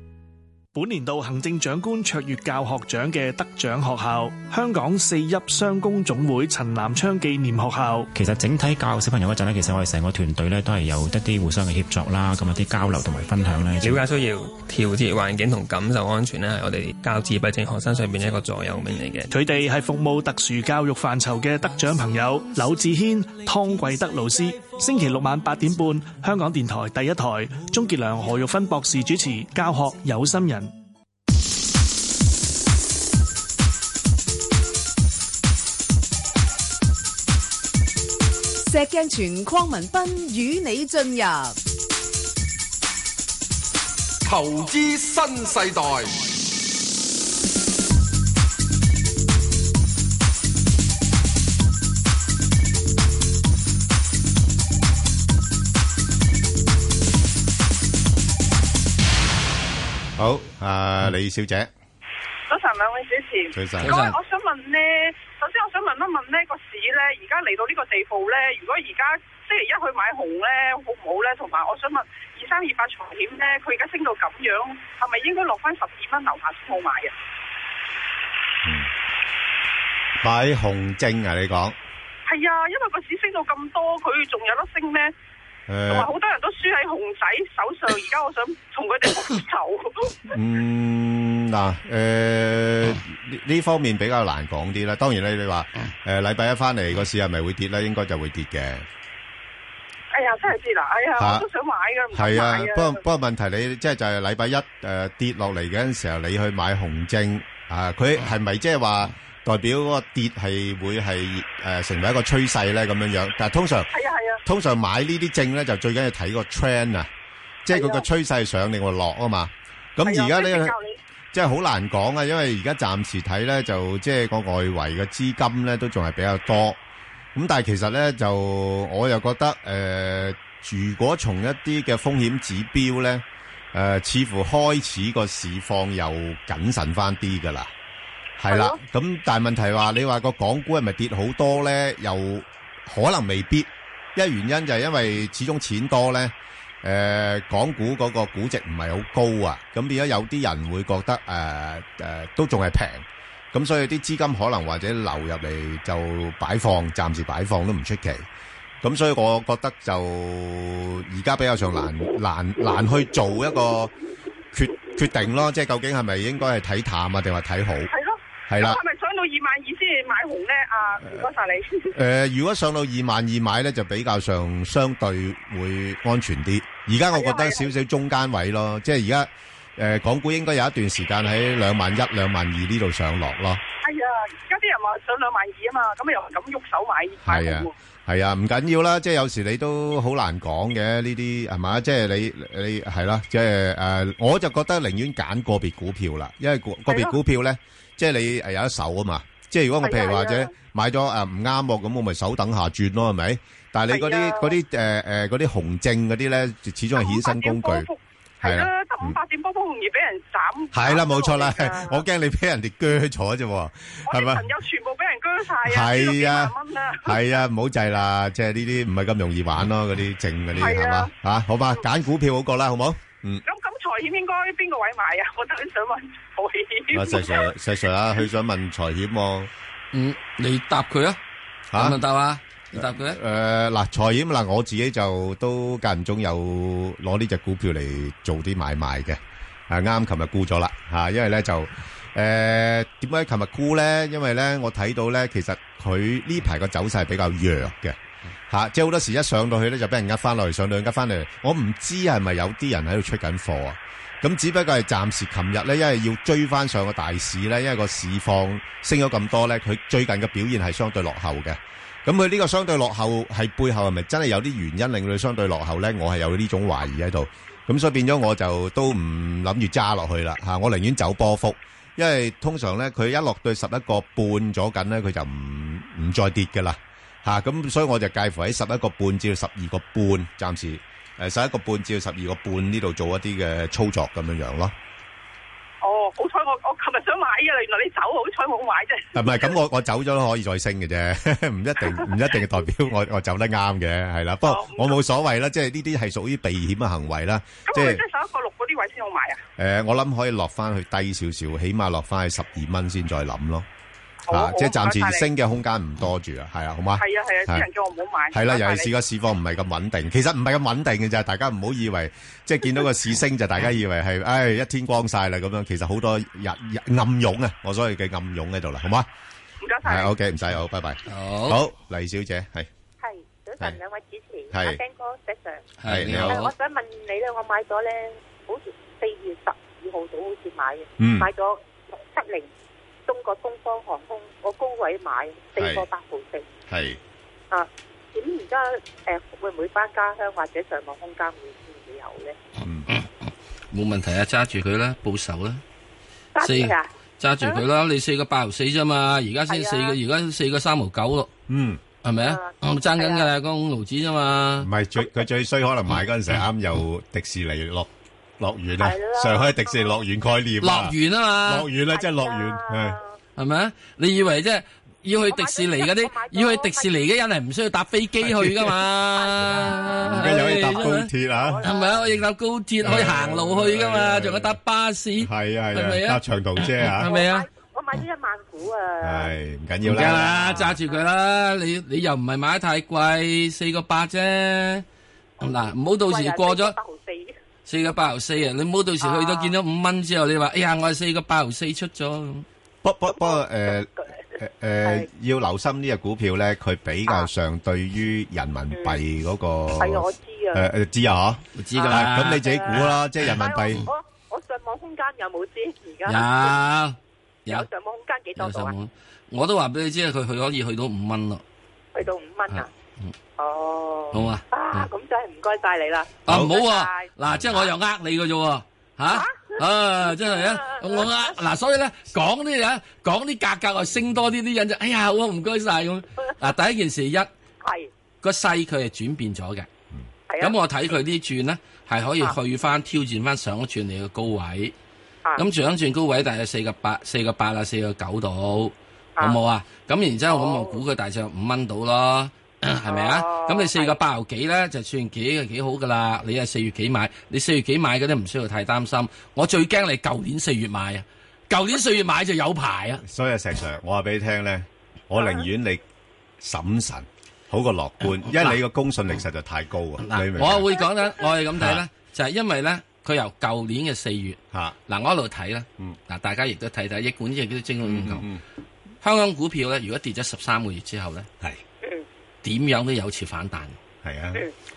本年度行政長官卓越教學獎嘅得獎學校，香港四邑商工總會陳南昌紀念學校。其實整體教小朋友嗰陣咧，其實我哋成個團隊咧都係有一啲互相嘅協作啦，咁有啲交流同埋分享咧。了解需要、調節環境同感受安全咧，係我哋教自閉症學生上邊一個座右銘嚟嘅。佢哋係服務特殊教育範疇嘅得獎朋友柳志軒、湯貴德老師。星期六晚八點半，香港電台第一台，鍾傑良、何玉芬博士主持《教學有心人》。石鏡泉鄺民彬與你進入投資新世代。好，啊李小姐，早晨兩位主持，早晨各位我想問呢，首先我想問一問呢個市呢，而家嚟到呢個地步呢，如果而家星期一去買紅呢，好唔好呢？同埋我想問二三二八財險啊呢，佢而家升到咁樣，係咪應該落翻十二蚊樓下先好買嘅？買紅證啊！你講係啊，因為個市升到咁多，佢仲有得升咩？同埋誒好多人都輸喺熊仔手上，而家我想同佢哋復仇。 嗯嗱誒呢呢方面比較難講啲啦。當然咧，你話誒禮拜一翻嚟個市係咪會跌咧？應該就會跌嘅。哎呀，真係知啦！哎呀，嚇我都想買㗎，唔係啊敢買，不過不過問題你即係就係禮拜一誒跌落嚟嗰陣時候，你去買紅證啊，佢係咪即係話代表嗰個跌係會係誒呃成為一個趨勢咧咁樣樣？但係通常係啊係啊，通常買呢啲證咧就最緊要睇個 trend 啊，即係佢個趨勢上定話落啊嘛。咁而家係啊呢教你，即係好難講啊，因為而家暫時睇咧就即係個外圍嘅資金咧都仲係比較多。咁但係其實咧就我又覺得誒、呃如果從一啲嘅風險指標咧，誒、似乎開始個市況又謹慎翻啲㗎啦，係啦。咁但係問題話你話個港股係咪跌好多咧？又可能未必，一原因就係因為始終錢多咧。誒、港股嗰個估值唔係好高啊，咁變咗有啲人會覺得誒誒、都仲係平。咁所以啲資金可能或者流入嚟就擺放，暫時擺放都唔出奇。咁所以我覺得就而家比較上難難難去做一個決決定咯，即係究竟係咪應該係睇淡啊，定係睇好？係咯，係啦咁係咪上到二萬二先買紅咧？啊，唔該晒你。 誒、呃如果上到二萬二買咧，就比較上相對會安全啲。而家我覺得少少中間位咯，即係而家誒呃港股應該有一段時間喺兩萬一、兩萬二呢度上落咯。哎呀，而家啲人話上兩萬二啊嘛，咁又唔敢喐手買買係啊紅喎。，係啊，唔緊要啦，即係有時你都好難講嘅呢啲係嘛，即係你你係啦，即係诶、呃我就覺得寧願揀個別股票啦，因為個個別股票咧，即係你呃有一手啊嘛，即係如果啊我譬如或者買咗诶唔啱喎，咁我咪手等下轉咯，係咪？但係你嗰啊啲嗰啲诶诶嗰啲紅證嗰啲咧，始終係衍生工具，係啊係啦。啦，得五百點波波容易俾人斬。係啦，冇錯啦斬咗嚟㗎， 我驚你俾人哋鋸咗啫喎，我係啲咪朋？友全部俾人鋸晒啊，輸咗幾係啊萬蚊啊！，係啊，唔好制啦，即係呢啲唔係咁容易玩咯，嗰啲證嗰啲係啊係嘛吓，好嘛，揀股票好過啦，好冇？嗯， 咁咁財險應該邊個位買啊？我特別想問阿石財險。 Sir，石 Sir 啊，佢想問財險喎。嗯，你答佢啊，吓，有冇答啊？你答佢啊。诶，嗱，財險嗱，我自己就都間唔中有攞呢只股票嚟做啲買賣嘅，啊啱，琴日沽咗啦吓，因為咧就诶點解琴日沽咧？因為咧我睇到咧，其實佢呢排個走勢係比較弱嘅吓、即係好多時一上到去咧就俾人呃翻落嚟，上到去呃翻嚟，我唔知係咪有啲人喺度出緊貨啊？咁只不過係暫時琴日咧，因為要追翻上個大市咧，因為個市況升咗咁多咧，佢最近嘅表現係相對落後嘅。咁佢呢個相對落後係背後係咪真係有啲原因令佢相對落後咧？我係有呢種懷疑喺度。咁所以變咗我就都唔諗住揸落去啦嚇，我寧願走波幅，因為通常咧佢一落到十一個半咗緊咧，佢就唔唔再跌噶啦嚇。咁、所以我就介乎喺十一個半至到十二個半，暫時誒十一個半至到十二個半呢度做一啲嘅操作咁樣啊樣咯。哦，好彩我我琴日想買啊，原來你走，好彩冇買啫。 唔係咁，我我走咗都可以再升嘅啫， 唔一 定唔一定代表我我走得啱嘅，係啦。不過我冇所謂啦，即係呢啲係屬於避險嘅行為啦。即咁係咪係即係十一個六嗰啲位先好買啊？诶、我諗可以落翻去低少少，起碼落翻去十二蚊先再諗咯。啊，即係暫時升嘅空間唔多住啊，係啊，好係嘛？啊係啊，啲人叫我唔好買。系啦，尤其是個個市況唔係咁穩定，其實唔係咁穩定嘅咋，大家唔好以為即係見到個市升就大家以為係，唉一天光晒啦咁樣，其實好多日日暗湧啊，我所謂嘅暗湧喺度啦，好嘛？唔該晒係啊 OK，唔使好，拜拜。好好，黎小姐係系早晨，兩位主持，係阿 Ben 哥、石 Sir，係你好 Ờ, 誒我想問你咧，我買咗咧，好似四月十二號到好似買嘅，嗯買咗六七零中國東方航空，我高位買四個八毫四係。Ờ, 啊，點而家誒會唔會翻家鄉或者上網空間會先會有咧？嗯冇問題啊，揸住佢啦，報仇啦，揸四住啊，揸住佢啦，你四個八毫四啫嘛，而家先四個，而家四個三毫九咯，嗯，係咪啊？我爭緊㗎啦，嗰五毫子啫嘛，唔係最佢最衰可能買 嗰陣時啱有迪士尼樂樂園啊係啦，上海迪士尼樂園概念樂啊，園啊嘛，樂園啦，即係樂園係。係咪啊？你以為即係要去迪士尼嗰啲，要去迪士尼嘅人係唔需要搭飛機去噶嘛？啊而家有去搭高鐵啊，係咪啊？我亦搭高鐵可以行路去噶嘛，仲有搭巴士，係係啊係係咪啊，啊搭長途車啊，係咪啊？我買買咗一萬股啊！系唔緊而要家啦。啦，揸住佢啦，你你又唔係買得太貴，四個八啫。嗱，唔好到時過咗八毫四，四個八毫四啊，你唔好到時去到見到五蚊之後，你話哎呀，我係四個八毫四出咗咁。不不不過誒誒誒，要留心呢只股票咧，佢比較上對於人民幣嗰個係啊我知啊誒誒知啊嚇，知㗎啦啊咁你自己估 Ờ, 啦，即係人民但係幣我我我上網空間有冇知？而 Dạ. 家有上網空有有間幾多有十 à? 度啊？蚊，我都話俾你知，佢佢可以去到五蚊咯。去到五蚊啊！哦，好啊啊，咁真係唔該晒你啦。啊唔好啊！嗱，即係我又呃你嘅啫喎，吓啊！真係啊，我 呃嗱，所以咧講啲嘢，講啲價格啊升多啲，啲人就哎呀，好啊唔該 晒咁。嗱，第一件事一係嗯啊個勢佢係轉變咗嘅，咁我睇佢呢轉咧係可以去翻挑戰翻上一轉你嘅高位，咁上一轉高位大約四個八、四個八啊、四個九度，好冇啊？咁然之後咁我估佢大約五蚊到咯。 係咪啊？咁你四個八毫幾咧，就算幾幾好噶啦。你係四月幾買，你四月幾買嗰啲唔需要太擔心。我最驚你舊年四月買啊，舊年四月買就有排啊。所以啊石 Sir，我話俾你聽咧，我寧願你審慎好過樂觀，因為你個公信力實在太高啊！你明唔明我會講咧，我係咁睇咧，就係因為咧，佢由舊年嘅四月，啊嗱我一路睇咧，嗯嗱大家亦都睇睇，亦管亦都精準唔同。香港股票咧，如果跌咗十三個月之後咧，係點樣都有次反彈。係啊，